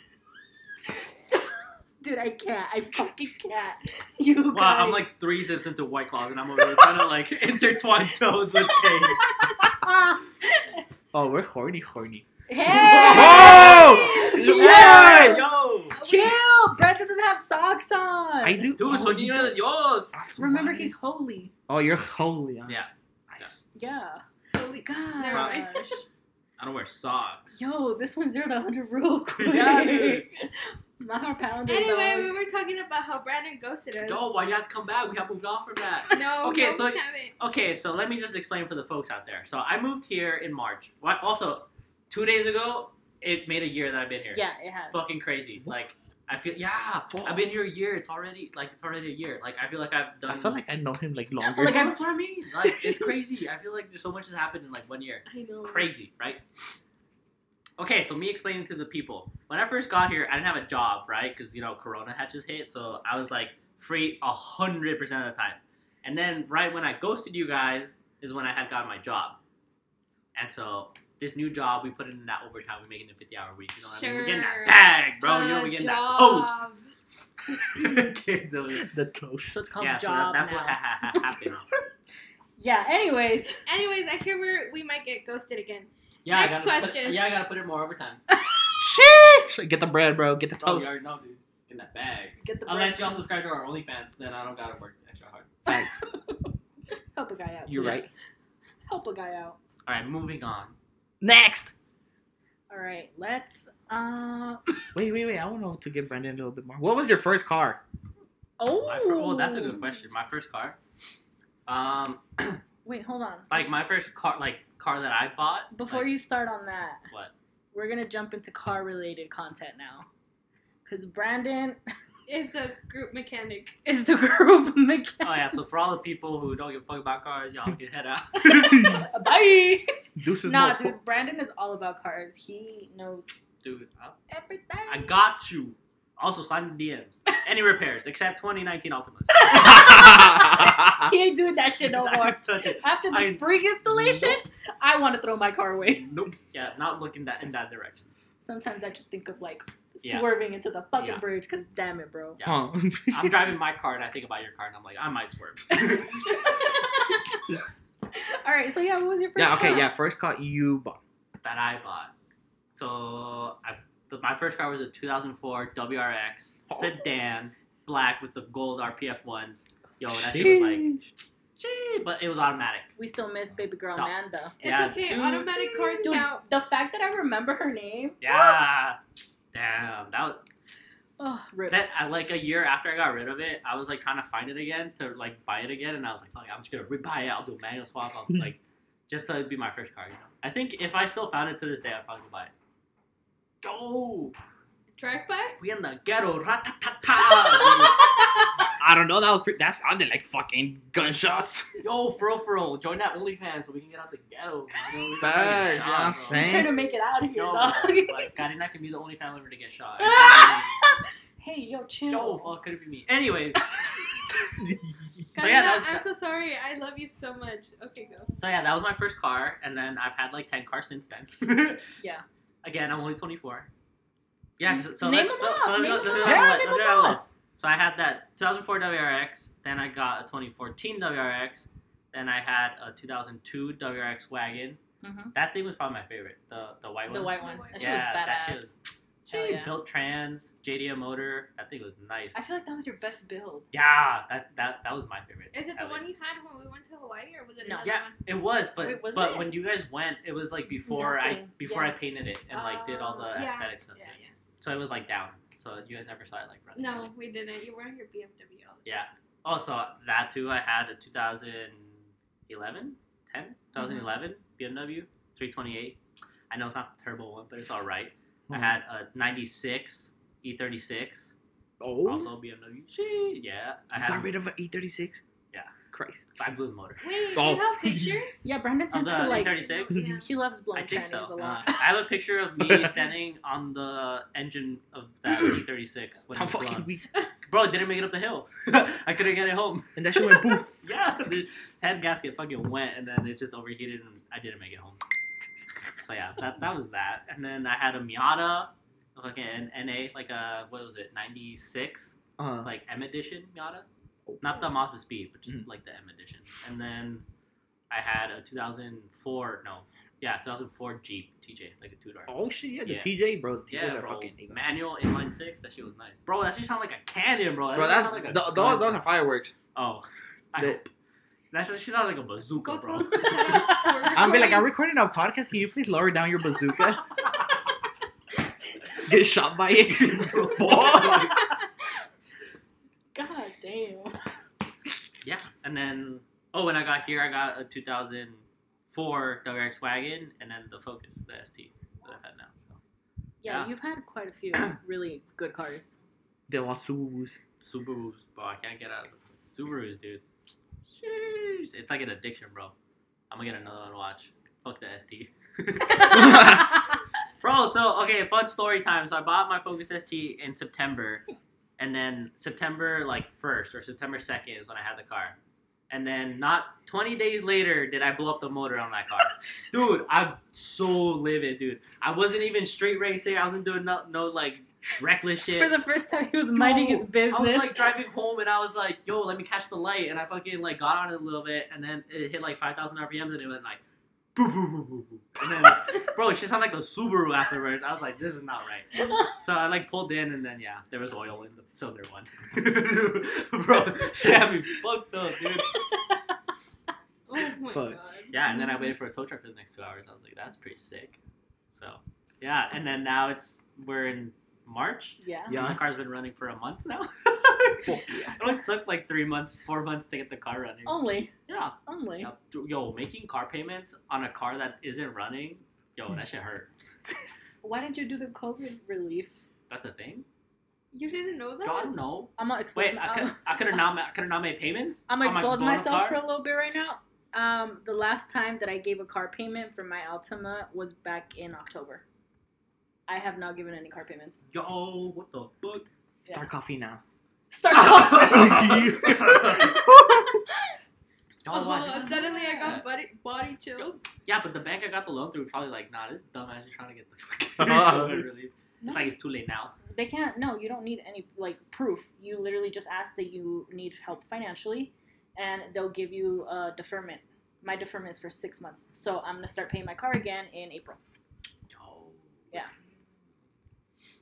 Dude, I can't. I fucking can't. You Wow, I'm guys. like three sips into White Claws, and I'm over here trying to like intertwine toes with Kane. Ah. Oh, we're horny, horny. Hey! Yo! Yeah! Yo! Yo! Chill, Brenda doesn't have socks on. I do. Dude, oh, soy niño de Dios! Remember, he's holy. Oh, you're holy. huh? Yeah. Nice. Yeah. Holy Gosh. Never mind. I don't wear socks. Yo, this one's zero to 100 real quick. Yeah, dude. My heart pounded. Anyway, dog. we were talking about how Brandon ghosted us. No, why you have to come back? We have moved on from that. No, Okay, no, so- we haven't. Okay, so let me just explain for the folks out there. So I moved here in March. What? Also, two days ago, it made a year that I've been here. yeah, it has. Fucking crazy. Like I feel yeah. Fuck. I've been here a year. It's already like it's already a year. Like I feel like I've done. I feel like I know him like Yeah, longer. but, like that's what I mean. Like it's crazy. I feel like there's so much has happened in like one year. I know. Crazy, right? Okay, so me explaining to the people. When I first got here, I didn't have a job, right? Because you know Corona had just hit, so I was like free a hundred percent of the time. And then right when I ghosted you guys is when I had gotten my job. And so this new job, we put in that overtime. We're making it fifty hour week. You know what I mean? We're getting that Sure. bag, bro. you know A we're getting Uh, job. that toast. Kids always- the toast. so it's called yeah, so that- job. that's now. what ha- ha- ha- happened. Yeah, anyways. Anyways, I hear we're, we might get ghosted again. Yeah, I Next gotta put- question. yeah, I gotta put in more overtime. Sheesh! Get the bread, bro. Get the Oh, you toast. already know, dude. In that bag. Get the Unless bread. y'all subscribe to our OnlyFans, then I don't gotta work extra hard. Help a guy out. You're please. right. Help a guy out. All right, moving on. Next. All right, let's. Uh, Wait, wait, wait. I want to give Brandon a little bit more. What was your first car? oh. My fir- oh, that's a good question. My first car. Um, oh, Wait, hold on. like my first car, like car that I bought. Before you start on that, What? we're gonna jump into car related content now, because Brandon Is the group mechanic. is the group mechanic. Oh yeah. So for all the people who don't give a fuck about cars, y'all can head out. Bye. Deuces Nah, more fo- dude. Brandon is all about cars. He knows Dude, I- everything. I got you. Also, slide in the DMs. Any repairs except 2019 Altimas. He ain't doing that shit no I more. didn't touch it. After the I- spring installation, I want to throw my car away. Nope. Yeah, not looking that in that direction. Sometimes I just think of like Yeah. swerving into the fucking Yeah. bridge because damn it, bro. Yeah. I'm Huh. driving my car and I think about your car and I'm like, I might swerve. All right, so yeah, what was your first yeah, okay, car? yeah. First car you bought. that I bought. So I, but my first car was a 2004 WRX sedan, black with the gold RPF ones. Yo, that shit was like, gee, but it was automatic. We still miss baby girl No. Amanda. It's Yeah, okay. dude. Automatic cars Dude, count. the fact that I remember her name. Yeah, damn, that was Oh, rip. that. I, uh, like a year after I got rid of it, I was like trying to find it again to like buy it again, and I was like, fuck, I'm just gonna rebuy it. I'll do a manual swap. I'll like. Just so it'd be my first car, you know. I think if I still found it to this day, I'd probably buy it. Go! Drive by? We in the ghetto, ratatata! I don't know. That was pre- that sounded like fucking gunshots. Yo, bro, for real, join that OnlyFans so we can get out the ghetto. You know, we can Fuck, try to you get know shot, what I'm bro. I'm saying? trying to make it out of here, Yo, dog. like, Karina can be the only family member to get shot. hey, yo, chill. Yo, fuck, could it be me? Anyways, So, Karina, yeah, that was- I'm so sorry. I love you so much. Okay, go. so yeah, that was my first car, and then I've had like 10 cars since then. Yeah. Mm. Again, I'm only 24. Yeah, 'cause- so, Name let, them so, off, so let's name go, let's them go off. Yeah, down the name list, let's go them down the off. list. So I had that 2004 WRX, then I got a 2014 WRX, then I had a 2002 WRX wagon. Mhm. That thing was probably my favorite, the, the white The one. white one. That shit was yeah, badass. that shit was. She Hell yeah. built trans, JDM motor. That thing was nice. I feel like that was your best build. yeah, that, that that was my favorite. Is it the at one least. you had when we went to Hawaii, or was it No. another Yeah, one? it was, but Wait, was but it? when you guys went, it was like before I Nothing. before Yeah. I painted it and like did all the Oh, yeah. aesthetic stuff. Yeah, to it. yeah. So it was like down. So you guys never saw it like running. No, really. we didn't. You were on your BMW all the Yeah. Also, that too. I had a 2011, 10, 2011 BMW 328. I know it's not the turbo one, but it's all right. I Mm-hmm. had a 96 E36. oh, Also BMW. Shit, Yeah. I had got rid of an E36. Yeah. Christ. I blew the motor. Wait, Oh. you have pictures? Yeah, Brandon Of tends the to like. E36? Yeah. He loves I blowing think Chinese so. a Uh, lot. I have a picture of me standing on the engine of that E36 when it I'm was fucking blown. weak. Bro, it didn't make it up the hill. I couldn't get it home. And that shit went poof. Yeah, the head gasket fucking went, and then it just overheated, and I didn't make it home. So yeah, that, that was that. And then I had a Miata, fucking an NA, like a what was it, ninety six, Uh, like M edition Miata, Oh. not the Mazda Speed, but just Mhm. like the M edition. And then I had a two thousand four, no, Yeah, 2004 Jeep TJ, like a two door. Oh shit, yeah, the Yeah. TJ, bro. The TJs yeah, are bro. fucking. Bro, Manual inline six. That shit was nice, bro. That shit sound like a cannon, bro. That shit that's, sound like a th- those, gun. those are fireworks. Oh, I The- hope. That shit sounds like a bazooka, Go bro. talk to Shaq. We're I'm be like, recording. I'm recording a podcast. Can you please lower down your bazooka? Get shot by it. Fuck. God damn. yeah, and then oh, when I got here, I got a 2004 WRX wagon, and then the Focus, the ST that I've had now. So Yeah, Yeah. you've had quite a few really good cars. They want Subarus. Subarus, bro. I can't get out of the Subarus, dude. Jeez. It's like an addiction, bro. I'm gonna get another one. to Watch. Fuck the ST. Bro, so okay, fun story time. So I bought my Focus ST in September, and then September like first or September second is when I had the car, and then not twenty days later did I blow up the motor on that car, dude. I'm so livid, dude. I wasn't even straight racing. I wasn't doing no, no like reckless shit. For the first time, he was minding his business. I was like driving home and I was like, yo, let me catch the light. And I fucking like got on it a little bit and then it hit like 5,000 RPMs and it went like, boo, boo, boo, boo, boo. And then, bro, it just sounded like a Subaru afterwards. I was like, this is not right. So I like pulled in and then, yeah, there was oil in the cylinder one. bro, shit had me fucked up, dude. Oh Fuck. my god. Yeah, and then I waited for a tow truck for the next two hours. I was like, that's pretty sick. So, yeah, and then now it's, we're in March. yeah. Yeah. My car's been running for a month now. Fuck yeah. It only took like three months, four months to get the car running. Only. Yeah. Only. Yep. Yo, making car payments on a car that isn't running, yo, that shit hurt. Why didn't you do the COVID relief? That's the thing. You didn't know that? God no. I'm gonna expose. Wait, my- I I'm, could I could have not ma- I could have not made payments. I'm gonna on my expose blown-up myself for car? a little bit right now. Um, the last time that I gave a car payment for my Altima was back in October. I have not given any car payments. Yo, what the fuck? Start coffee now. Start off. Yo, Oh, why- suddenly I got body, body chills. Yeah, but the bank I got the loan through probably like, nah, this dumbass is trying to get the Oh. fucking relief. No. It's like it's too late now. They can't. No, you don't need any like proof. You literally just ask that you need help financially, and they'll give you a deferment. My deferment is for six months, so I'm gonna start paying my car again in April. Yo. Yeah. Oh.